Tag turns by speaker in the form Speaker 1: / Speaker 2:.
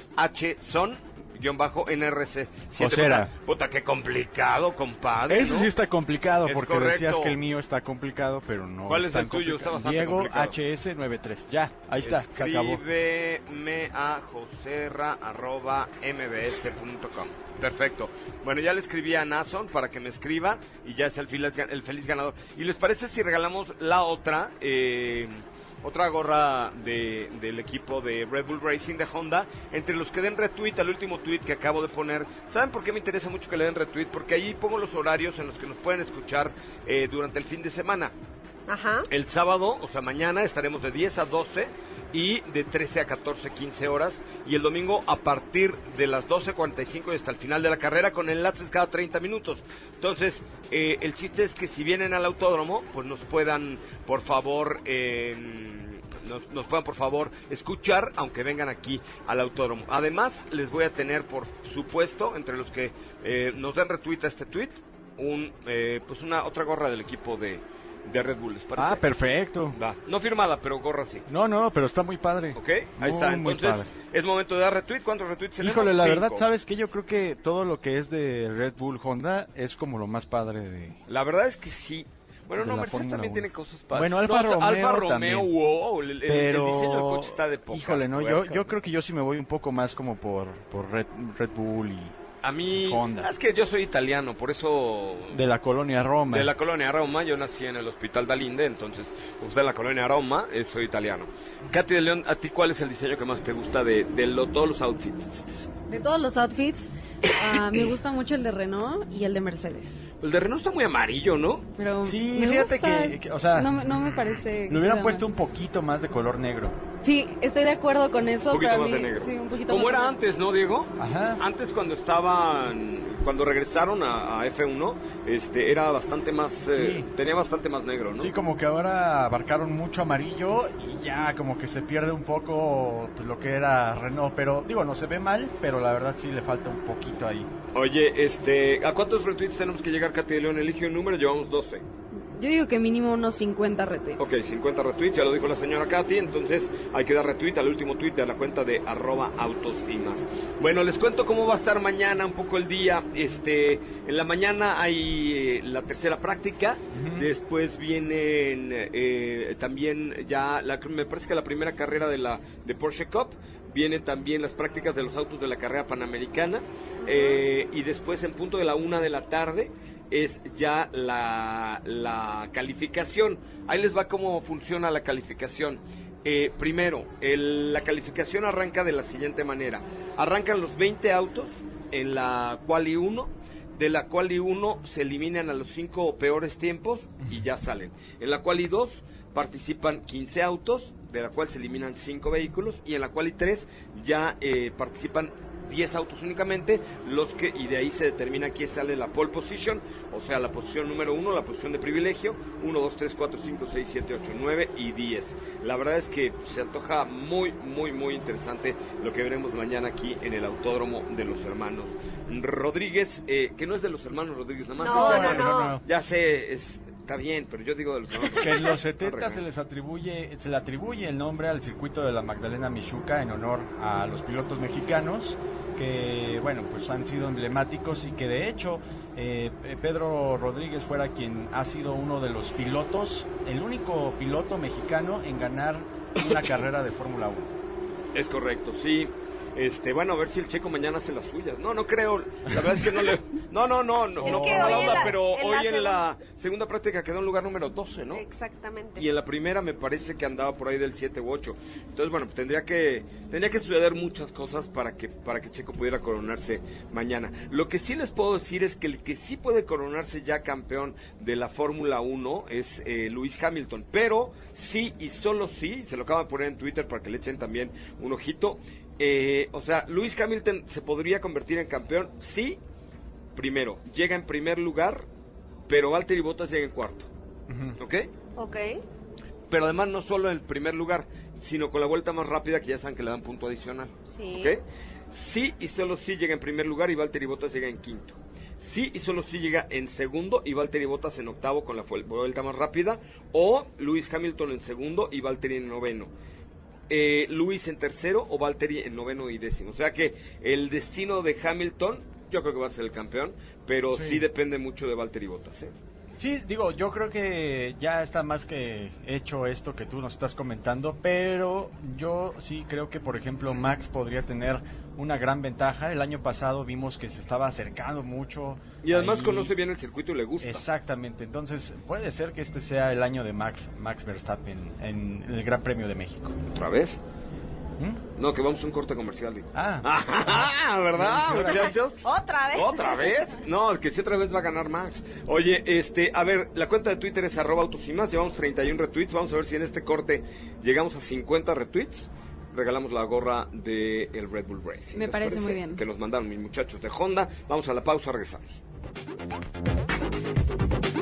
Speaker 1: H Son guion bajo NRC.
Speaker 2: Josera.
Speaker 1: Puta, puta, qué complicado, compadre.
Speaker 2: Ese
Speaker 1: ¿no?
Speaker 2: sí está complicado
Speaker 1: Es
Speaker 2: porque
Speaker 1: correcto.
Speaker 2: decías que el mío está complicado, pero no.
Speaker 1: ¿Cuál es el tuyo? Está bastante
Speaker 2: Diego
Speaker 1: complicado.
Speaker 2: HS93. Ya, ahí está, se acabó.
Speaker 1: Escríbeme a joserra.mbs.com. Perfecto. Bueno, ya le escribí a Nason para que me escriba y ya es el feliz, el feliz ganador. ¿Y les parece si regalamos la otra? eh, otra gorra de- del equipo de Red Bull Racing de Honda. Entre los que den retweet al último tweet que acabo de poner. ¿Saben por qué me interesa mucho que le den retweet? Porque ahí pongo los horarios en los que nos pueden escuchar eh, durante el fin de semana.
Speaker 3: Ajá.
Speaker 1: El sábado, o sea, mañana estaremos de 10 a 12 y de 13 a 14, 15 horas. Y el domingo a partir de las 12.45 y hasta el final de la carrera con enlaces cada 30 minutos. Entonces, eh, el chiste es que si vienen al autódromo, pues nos puedan, por favor, nos, nos puedan, por favor, escuchar, aunque vengan aquí al autódromo. Además, les voy a tener, por supuesto, entre los que eh, nos den retweet a este tweet, un, eh, pues una otra gorra del equipo de, de Red Bull, ¿les parece?
Speaker 2: Ah, perfecto.
Speaker 1: Va. No firmada, pero gorra sí.
Speaker 2: No, no, pero está muy padre.
Speaker 1: ¿Ok? Ahí está.
Speaker 2: Muy, muy
Speaker 1: Entonces, es momento de dar retweet. ¿Cuántos retweets tenemos?
Speaker 2: Híjole, la
Speaker 1: Cinco.
Speaker 2: verdad, ¿sabes que Yo creo que todo lo que es de Red Bull Honda es como lo más padre de...
Speaker 1: La verdad es que sí. Bueno, no, Mercedes también
Speaker 2: Uno.
Speaker 1: tiene cosas padres.
Speaker 2: Bueno, Alfa
Speaker 1: No,
Speaker 2: Romeo
Speaker 1: Alfa Romeo,
Speaker 2: también.
Speaker 1: wow, el, el- el
Speaker 2: pero...
Speaker 1: diseño del coche está de pocas
Speaker 2: Híjole, no, yo, yo creo que yo sí me voy un poco más como por, por Red, Red Bull y
Speaker 1: A mí,
Speaker 2: Honda.
Speaker 1: es que yo soy italiano, por eso...
Speaker 2: de la colonia Roma.
Speaker 1: De la colonia Roma, yo nací en el hospital Dalinde, entonces usted de la colonia Roma, eh, soy italiano. Katy de León, ¿a ti cuál es el diseño que más te gusta de, de lo- todos los outfits?
Speaker 4: De todos los outfits, ah, me gusta mucho el de Renault y el de Mercedes.
Speaker 1: El de Renault está muy amarillo, ¿no?
Speaker 4: Pero
Speaker 2: Sí,
Speaker 4: me
Speaker 2: fíjate
Speaker 4: gusta.
Speaker 2: que- que, o sea,
Speaker 4: no, me- no me parece.
Speaker 2: Le hubieran puesto un poquito más de color negro.
Speaker 4: Sí, estoy de acuerdo con eso.
Speaker 1: Un poquito más de
Speaker 4: mí-
Speaker 1: negro.
Speaker 4: Sí, un poquito
Speaker 1: Como
Speaker 4: más
Speaker 1: era
Speaker 4: de-
Speaker 1: antes, ¿no, Diego?
Speaker 2: Ajá.
Speaker 1: Antes cuando estaban, cuando regresaron a, a F1, este, era bastante más, eh,
Speaker 2: Sí.
Speaker 1: tenía bastante más negro, ¿no?
Speaker 2: Sí, como que ahora abarcaron mucho amarillo y ya como que se pierde un poco pues, lo que era Renault. Pero digo, no se ve mal, pero la verdad sí le falta un poquito ahí.
Speaker 1: Oye, este, ¿a cuántos retweets tenemos que llegar, Katy de León? Elige un número, llevamos 12.
Speaker 4: Yo digo que mínimo unos 50 retweets.
Speaker 1: Ok, 50 retweets, ya lo dijo la señora Katy, entonces hay que dar retweet al último tweet de la cuenta de arroba autos y más. Bueno, les cuento cómo va a estar mañana un poco el día. Este, en la mañana hay eh, la tercera práctica, después vienen eh, también ya, la, me parece que la primera carrera de la de Porsche Cup, vienen también las prácticas de los autos de la carrera panamericana eh, y después en punto de la una de la tarde es ya la, la calificación. Ahí les va cómo funciona la calificación. Eh, primero, la calificación arranca de la siguiente manera. Arrancan los 20 autos en la quali 1. De la quali 1 se eliminan a los 5 peores tiempos y ya salen. En la quali 2 participan 15 autos, de la cual se eliminan 5 vehículos. Y en la quali 3 ya eh, participan 10 autos únicamente, los que, y de ahí se determina quién sale la pole position, o sea, la posición número 1, la posición de privilegio, 1, 2, 3, 4, 5, 6, 7, 8, 9 y 10. La verdad es que se antoja muy, muy, muy interesante lo que veremos mañana aquí en el Autódromo de los Hermanos Rodríguez, eh, que no es de los Hermanos Rodríguez, nada más
Speaker 3: No,
Speaker 1: es
Speaker 3: no,
Speaker 1: hermano.
Speaker 3: no.
Speaker 1: Ya sé, es- está bien, pero yo digo de los
Speaker 2: Que en los
Speaker 1: No
Speaker 2: 70 se les atribuye, se le atribuye el nombre al circuito de la Magdalena Michuca en honor a los pilotos mexicanos que, bueno, pues han sido emblemáticos y que de hecho eh, eh, Pedro Rodríguez fuera quien ha sido uno de los pilotos, el único piloto mexicano en ganar una carrera de Fórmula 1.
Speaker 1: Es correcto, sí. Este, bueno, a ver si el Checo mañana hace las suyas. No, no creo. La verdad es que no le. No, no, no, no, no mala onda,
Speaker 3: la-
Speaker 1: pero
Speaker 3: en la
Speaker 1: hoy en la segunda práctica quedó en lugar número 12, ¿no?
Speaker 3: Exactamente.
Speaker 1: Y en la primera me parece que andaba por ahí del 7 u 8. Entonces, bueno, tendría que tendría que suceder muchas cosas para que para que Checo pudiera coronarse mañana. Lo que sí les puedo decir es que el que sí puede coronarse ya campeón de la Fórmula 1 es eh, Lewis Hamilton, pero sí y solo sí, se lo acabo de poner en Twitter para que le echen también un ojito. Eh, o sea, Lewis Hamilton se podría convertir en campeón si primero llega en primer lugar, pero Valtteri Bottas llega en cuarto. ¿Ok?
Speaker 3: Ok.
Speaker 1: pero además no solo en el primer lugar, sino con la vuelta más rápida que ya saben que le dan punto adicional.
Speaker 3: Sí.
Speaker 1: ¿Ok? Sí y solo sí llega en primer lugar y Valtteri Bottas llega en quinto. Sí y solo sí llega en segundo y Valtteri Bottas en octavo con la vuelta más rápida. O Lewis Hamilton en segundo y Valtteri en noveno. Eh, Lewis en tercero o Valtteri en noveno y décimo. O sea que el destino de Hamilton, yo creo que va a ser el campeón, pero sí,
Speaker 2: Sí.
Speaker 1: depende mucho de Valtteri Bottas. ¿eh?
Speaker 2: Sí, digo, yo creo que ya está más que hecho esto que tú nos estás comentando, pero yo sí creo que, por ejemplo, Max podría tener una gran ventaja. El año pasado vimos que se estaba acercando mucho.
Speaker 1: Y además
Speaker 2: ahí.
Speaker 1: conoce bien el circuito y le gusta.
Speaker 2: Exactamente, entonces puede ser que este sea el año de Max, Max Verstappen en el Gran Premio de México.
Speaker 1: ¿Otra vez?
Speaker 2: ¿Mm?
Speaker 1: No, que vamos a un corte comercial. digo.
Speaker 2: Ah,
Speaker 1: Ah, ¿verdad, muchachos?
Speaker 3: ¿Otra vez?
Speaker 1: ¿Otra vez? No, que si otra vez va a ganar Max. Oye, este, a ver, la cuenta de Twitter es arroba autos y más, llevamos 31 retweets, vamos a ver si en este corte llegamos a 50 retweets. Regalamos la gorra de el Red Bull Racing.
Speaker 4: Me
Speaker 1: ¿Les
Speaker 4: parece muy bien.
Speaker 1: Que nos mandaron mis muchachos de Honda. Vamos a la pausa, regresamos.